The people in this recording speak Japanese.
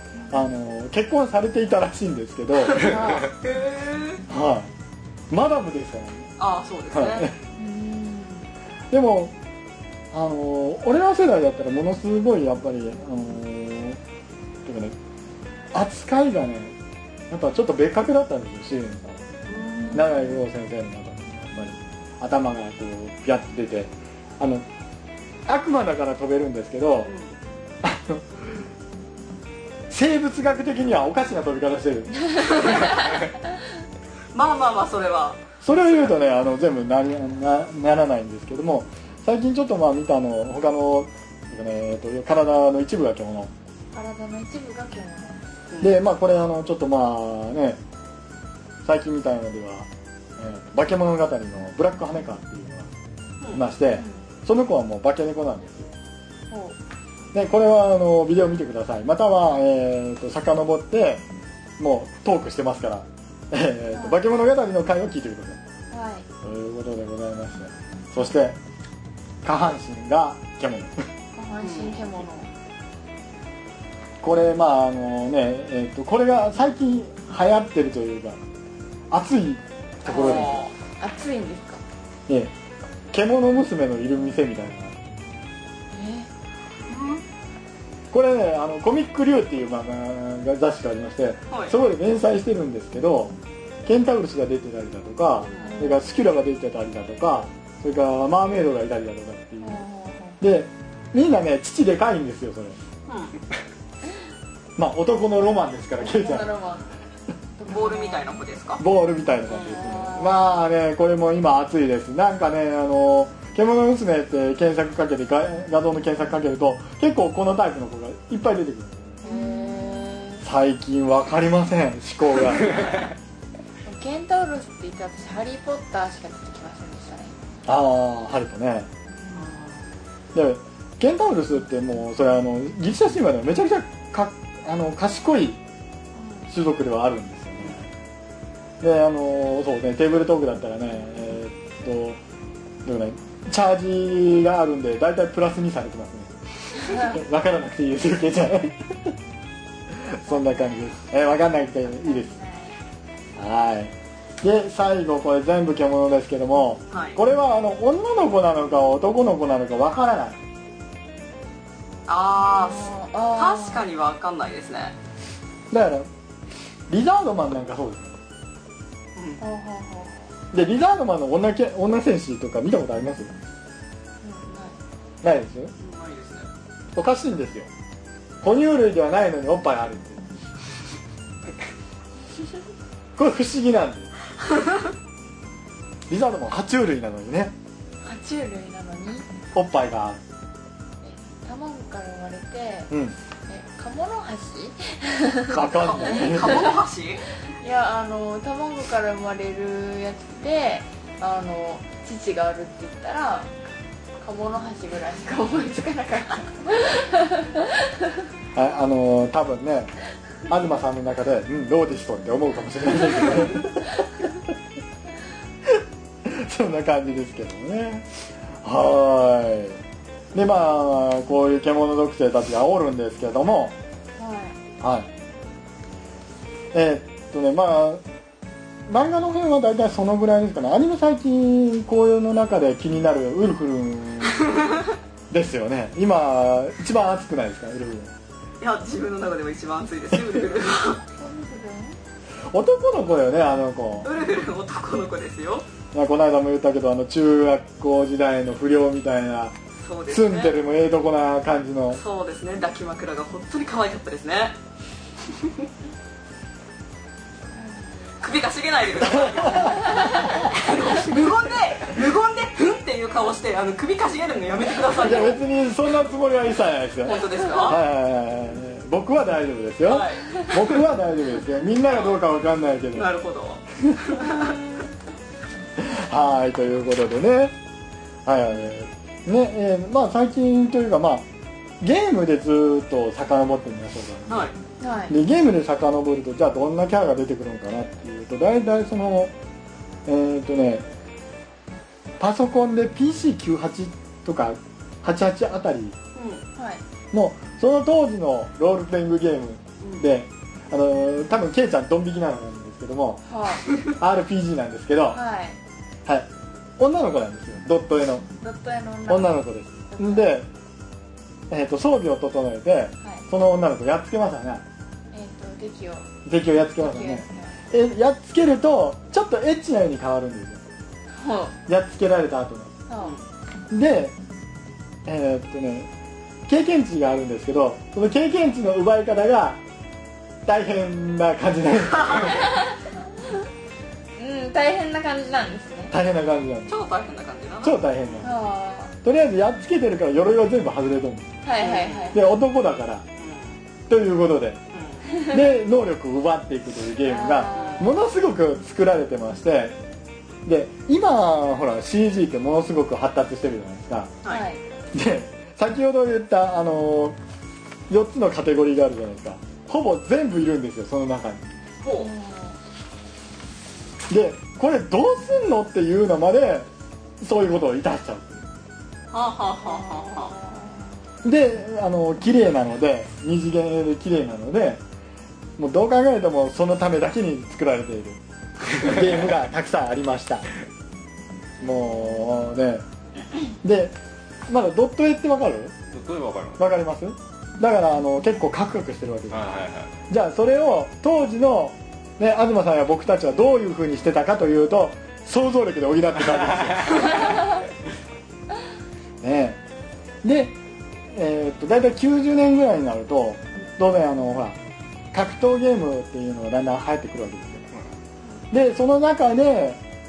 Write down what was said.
あの結婚されていたらしいんです けど、へえはい、マダムですからねああそうですね、はいうんでもあのー俺ら世代だったらものすごいやっぱりあのーていうかね扱いがねやっぱちょっと別格だったんですよシーンさん長井剛先生の中でやっぱり頭がこうピャッて出てあの悪魔だから飛べるんですけど生物学的にはおかしな飛び方してるまあまあまあそれはそれを言うとねあの全部なりなならないんですけども最近ちょっとまあ見たあの他の、えっとねえっと、体の一部が獣体の一部が獣でまあこれあのちょっとまあね最近みたいのでは、えー化け物語のブラックハネカーっていうのがいまして、その子はもう化け猫なんですよほでこれはあのビデオ見てくださいまたはえっ、と遡ってもうトークしてますから、えーと化け物語の回を聞いてくださいうはいということでございましてそして下半身が獣下半身獣これまああのねえっ、とこれが最近流行ってるというか熱いところですあ暑いんですかええ、獣娘のいる店みたいなえこれねあのコミックリュウっていう漫画が雑誌がありましてーはいそこで連載してるんですけどケンタウルスが出てたりだとかそれからスキュラが出てたりだとかそれからマーメイドがいたりだとかっていうでみんなね父でかいんですよそれまあ男のロマンですからケイちゃこんのロマうんボールみたいな子ですかボールみたいな感じですねまあねこれも今熱いですなんかねあの獣娘って検索かけて画画像の検索かけると結構このタイプの子がいっぱい出てくるンへ最近わかりません思考がーケンタウロスって言って私ハリー・ポッターしか出てきませんでしたねああハルトねでケンタウルスってもうそれあのギリシャ神話でもめちゃくちゃかあの賢い種族ではあるんですよねであのそうねテーブルトークだったらねえーっとでもねチャージがあるんで大体プラスにされてますね分からなくていいですよケイちゃんそんな感じです、え分かんなくていいですはいで最後これ全部獣ですけどもはいこれはあの女の子なのか男の子なのかわからないあああ確かにわかんないですねだからリザードマンなんかそうですうんほうほうほうでリザードマンの女け女戦士とか見たことありますうんなないいですよないですねおかしいんですよ哺乳類ではないのにおっぱいあるっていう これ不思議なんですよリザードマン爬虫類なのにね爬虫類なのにおっぱいがあるえ卵から生まれてうんえカモノハシわかんないカモノハシいやあの卵から生まれるやつであの父があるって言ったらカモノハシぐらいしか思いつかなかったああのー多分ね東さんの中で、うん、ローディストンって思うかもしれない ですけどねそんな感じですけどねはーいでまあこういう獣属性たちがおるんですけどもはいはいえーっとねまあ漫画の辺は大体そのぐらいですかねアニメ最近紅葉の中で気になるウルフルンですよね今一番熱くないですかウルフルンいや自分の中でも一番熱いですウルフルン男の子よねあの子ウルフルン男の子ですよまあこの間も言ったけどあの中学校時代の不良みたいなそうです住ねんでるもええとこな感じのそうですね抱き枕が本当に可愛かったですね首かしげないでくださいあの無言で無言でふんっていう顔してあの首かしげるのやめてくださいいやよ別にそんなつもりは一切ないですよ本当ですか、はいはいはいはい僕は大丈夫ですよ、はい僕は大丈夫ですよみんながどうかわかんないけどなるほどはいということでねはいはいはいねえーまあ最近というかまあゲームでずっと遡ってみましょうか、はいはいでゲームで遡るとじゃあどんなキャラが出てくるのかなっていうと大体そのえっ、とねパソコンで PC98 とか88あたりはいのその当時のロールプレイングゲームで、あのー多分ケイちゃんドン引きなのなんですけどもは RPG なんですけど、いはいはい、女の子なんですよドット絵のドット絵の女女はの子ですんで、えー、と装備を整えていその女の子やっつけましたねえっと敵を敵をやっつけました敵をやねってますえやっつけるとちょっとエッチなように変わるんですよほやっつけられた後のうそうでえーっとね経験値があるんですけどその経験値の奪い方が大変な感じでうん大変な感じなんですね大変な感じなんです超大変な感じだな超大変なんではすとりあえずやっつけてるから鎧は全部外れとんであはいはいはいすで男だからうんということでうで能力を奪っていくというゲームがあものすごく作られてましてで今ほら CG ってものすごく発達してるじゃないですかーんはい、はいで先ほど言ったあのー、4つのカテゴリーがあるじゃないですかほぼ全部いるんですよその中にほうでこれどうすんのっていうのまでそういうことをいたしちゃはあはあはあはあはうであのー綺麗なので二次元で綺麗なのでもうどう考えてもそのためだけに作られているゲームがたくさんありましたもうねでまだドット絵ってわかるどういうわかるわかりますだからあの結構カクカクしてるわけですのはいはいはいじゃあそれを当時の、ね、東さんや僕たちはどういうふうにしてたかというと想像力で補ってたんですよねえで、えーっと大体90年ぐらいになると当然あのほら格闘ゲームっていうのがだんだん入ってくるわけですよ、でその中で